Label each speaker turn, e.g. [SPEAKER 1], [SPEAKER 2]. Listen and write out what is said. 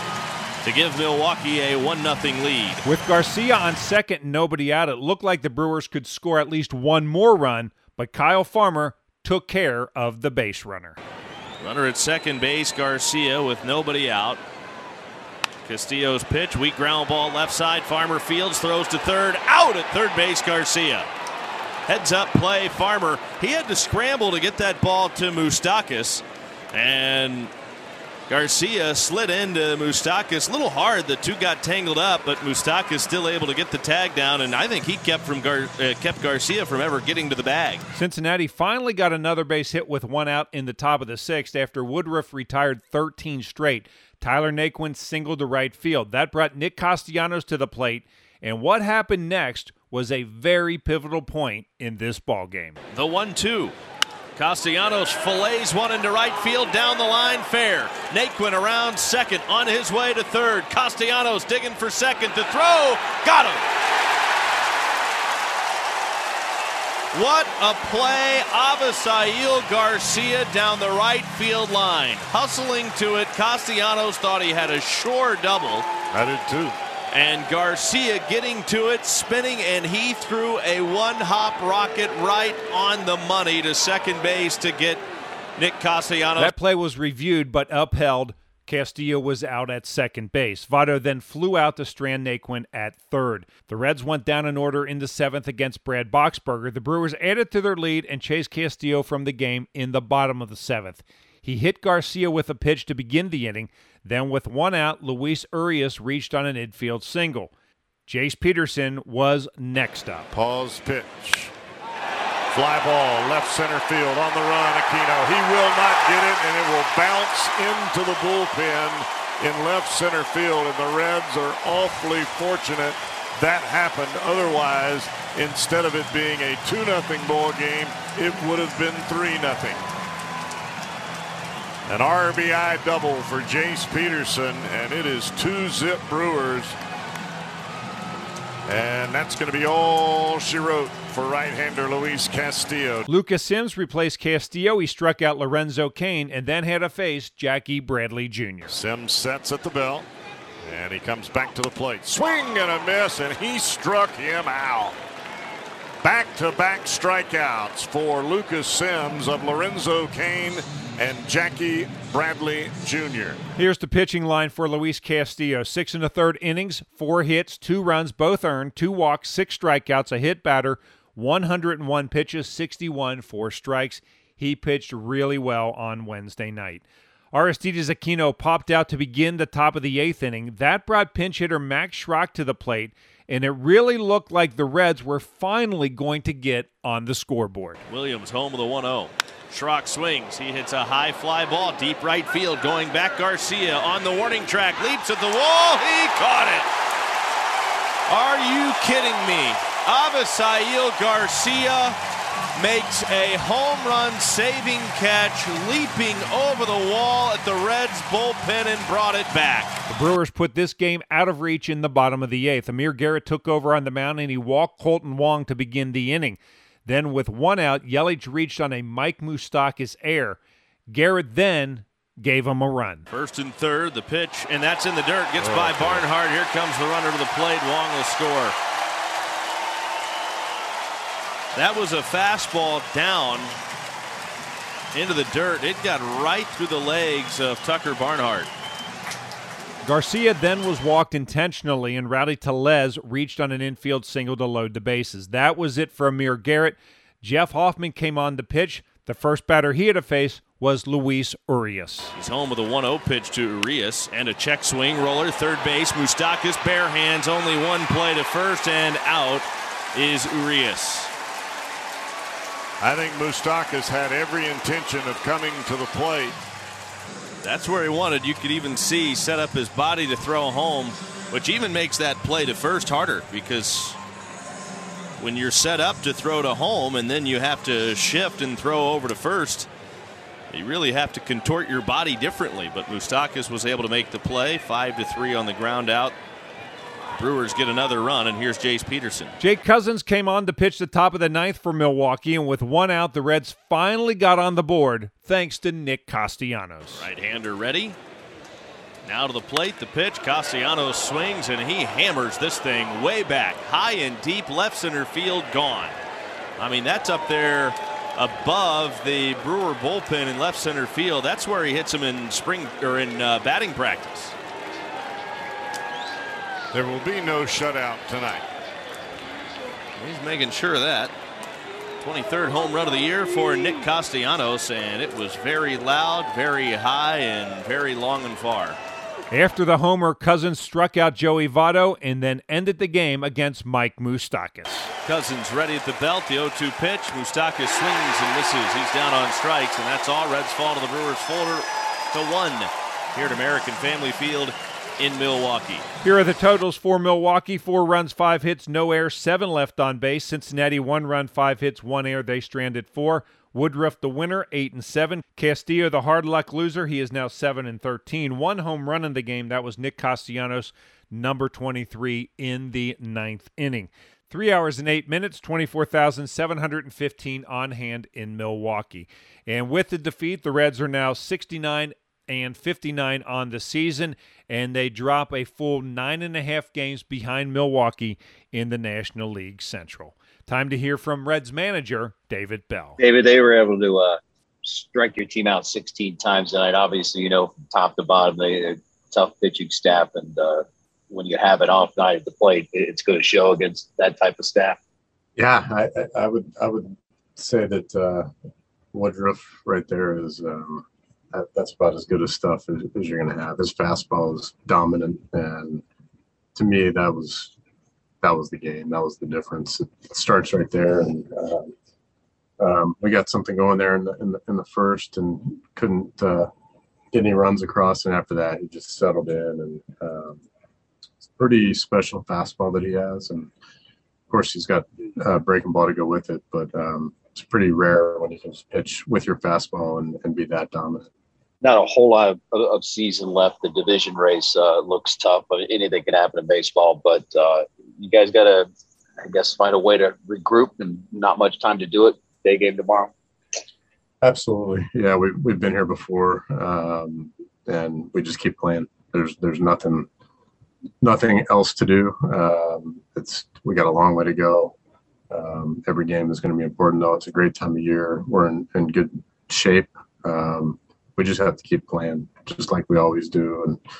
[SPEAKER 1] to give Milwaukee a 1 0 lead.
[SPEAKER 2] With Garcia on second and nobody out, it looked like the Brewers could score at least one more run, but Kyle Farmer took care of the base runner.
[SPEAKER 1] Runner at second base, Garcia with nobody out. Castillo's pitch, weak ground ball left side. Farmer fields, throws to third, out at third base, Garcia. Heads up play, Farmer. He had to scramble to get that ball to Moustakas, and Garcia slid into Moustakas. A little hard. The two got tangled up, but Moustakas still able to get the tag down, and I think he kept from Gar- uh, kept Garcia from ever getting to the bag.
[SPEAKER 2] Cincinnati finally got another base hit with one out in the top of the sixth after Woodruff retired 13 straight. Tyler Naquin singled to right field. That brought Nick Castellanos to the plate, and what happened next was a very pivotal point in this ball game.
[SPEAKER 1] The one-two. Castellanos fillets one into right field, down the line, fair. Naquin around second, on his way to third. Castellanos digging for second to throw. Got him. What a play. Avisail Garcia down the right field line. Hustling to it. Castellanos thought he had a sure double.
[SPEAKER 3] I did too.
[SPEAKER 1] And Garcia getting to it, spinning, and he threw a one hop rocket right on the money to second base to get Nick Castellanos.
[SPEAKER 2] That play was reviewed but upheld. Castillo was out at second base. Votto then flew out to strand Naquin at third. The Reds went down in order in the seventh against Brad Boxberger. The Brewers added to their lead and chased Castillo from the game in the bottom of the seventh. He hit Garcia with a pitch to begin the inning. Then, with one out, Luis Urias reached on an infield single. Jace Peterson was next up.
[SPEAKER 3] Pause pitch. Fly ball, left center field on the run. Aquino. He will not get it, and it will bounce into the bullpen in left center field. And the Reds are awfully fortunate that happened. Otherwise, instead of it being a 2 0 ball game, it would have been 3 0. An RBI double for Jace Peterson, and it is two zip Brewers. And that's going to be all she wrote for right-hander Luis Castillo.
[SPEAKER 2] Lucas Sims replaced Castillo. He struck out Lorenzo Cain and then had to face Jackie Bradley Jr.
[SPEAKER 3] Sims sets at the bell, and he comes back to the plate. Swing and a miss, and he struck him out. Back to back strikeouts for Lucas Sims of Lorenzo Cain and Jackie Bradley Jr.
[SPEAKER 2] Here's the pitching line for Luis Castillo. Six and a third innings, four hits, two runs, both earned, two walks, six strikeouts, a hit batter, 101 pitches, 61 four strikes. He pitched really well on Wednesday night. Aristides Aquino popped out to begin the top of the eighth inning. That brought pinch hitter Max Schrock to the plate and it really looked like the Reds were finally going to get on the scoreboard.
[SPEAKER 1] Williams home of the 1 0. Schrock swings. He hits a high fly ball, deep right field, going back. Garcia on the warning track, leaps at the wall. He caught it. Are you kidding me? Avisail Garcia makes a home run saving catch, leaping over the wall at the Reds bullpen and brought it back.
[SPEAKER 2] The Brewers put this game out of reach in the bottom of the eighth. Amir Garrett took over on the mound and he walked Kolten Wong to begin the inning. Then, with one out, Yelich reached on a Mike Moustakas air. Garrett then gave him a run.
[SPEAKER 1] First and third, the pitch, and that's in the dirt. Gets by Barnhart. Here comes the runner to the plate. Wong will score. That was a fastball down into the dirt. It got right through the legs of Tucker Barnhart.
[SPEAKER 2] Garcia then was walked intentionally, and Rowdy Tellez reached on an infield single to load the bases. That was it for Amir Garrett. Jeff Hoffman came on the pitch. The first batter he had to face was Luis Urias.
[SPEAKER 1] He's home with a 1 0 pitch to Urias and a check swing roller. Third base, Moustakas, bare hands, only one play to first, and out is Urias.
[SPEAKER 3] I think Moustakas had every intention of coming to the plate.
[SPEAKER 1] That's where he wanted. You could even see set up his body to throw home, which even makes that play to first harder because when you're set up to throw to home and then you have to shift and throw over to first, you really have to contort your body differently. But Moustakas was able to make the play, five to three on the ground out. Brewers get another run, and here's Jace Peterson.
[SPEAKER 2] Jake Cousins came on to pitch the top of the ninth for Milwaukee, and with one out, the Reds finally got on the board thanks to Nick Castellanos.
[SPEAKER 1] Right hander ready. Now to the plate, the pitch. Castellanos swings, and he hammers this thing way back, high and deep, left center field, gone. I mean, that's up there above the Brewer bullpen in left center field. That's where he hits him in spring or in uh, batting practice.
[SPEAKER 3] There will be no shutout tonight.
[SPEAKER 1] He's making sure of that. 23rd home run of the year for Nick Castellanos, and it was very loud, very high, and very long and far.
[SPEAKER 2] After the homer, Cousins struck out Joey Votto and then ended the game against Mike Moustakas.
[SPEAKER 1] Cousins ready at the belt, the 0 2 pitch. Moustakas swings and misses. He's down on strikes, and that's all. Reds fall to the Brewers' folder to one here at American Family Field in Milwaukee.
[SPEAKER 2] Here are the totals for Milwaukee four runs, five hits, no air, seven left on base. Cincinnati, one run, five hits, one air. They stranded four. Woodruff, the winner, eight and seven. Castillo, the hard luck loser, he is now seven and thirteen. One home run in the game. That was Nick Castellanos, number twenty-three in the ninth inning. Three hours and eight minutes, 24,715 on hand in Milwaukee. And with the defeat, the Reds are now 69 and 59 on the season, and they drop a full nine and a half games behind Milwaukee in the National League Central. Time to hear from Reds manager David Bell.
[SPEAKER 4] David, they were able to uh, strike your team out 16 times tonight. Obviously, you know, from top to bottom, they a tough pitching staff, and uh, when you have an off night at the plate, it's going to show against that type of staff.
[SPEAKER 5] Yeah, I, I would I would say that uh, Woodruff right there is um, that, that's about as good a stuff as, as you're going to have. His fastball is dominant, and to me, that was that was the game. That was the difference. It starts right there, and uh, um, we got something going there in the, in the, in the first, and couldn't uh, get any runs across. And after that, he just settled in, and um, it's a pretty special fastball that he has, and of course, he's got uh, breaking ball to go with it. But um, it's pretty rare when you can pitch with your fastball and, and be that dominant
[SPEAKER 4] not a whole lot of, of season left. The division race uh, looks tough. Mean, anything can happen in baseball, but uh, you guys got to, I guess, find a way to regroup and not much time to do it. Day game tomorrow.
[SPEAKER 5] Absolutely, yeah. We we've been here before, um, and we just keep playing. There's there's nothing nothing else to do. Um, it's we got a long way to go. Um, every game is going to be important, though. It's a great time of year. We're in, in good shape. Um, we just have to keep playing just like we always do, and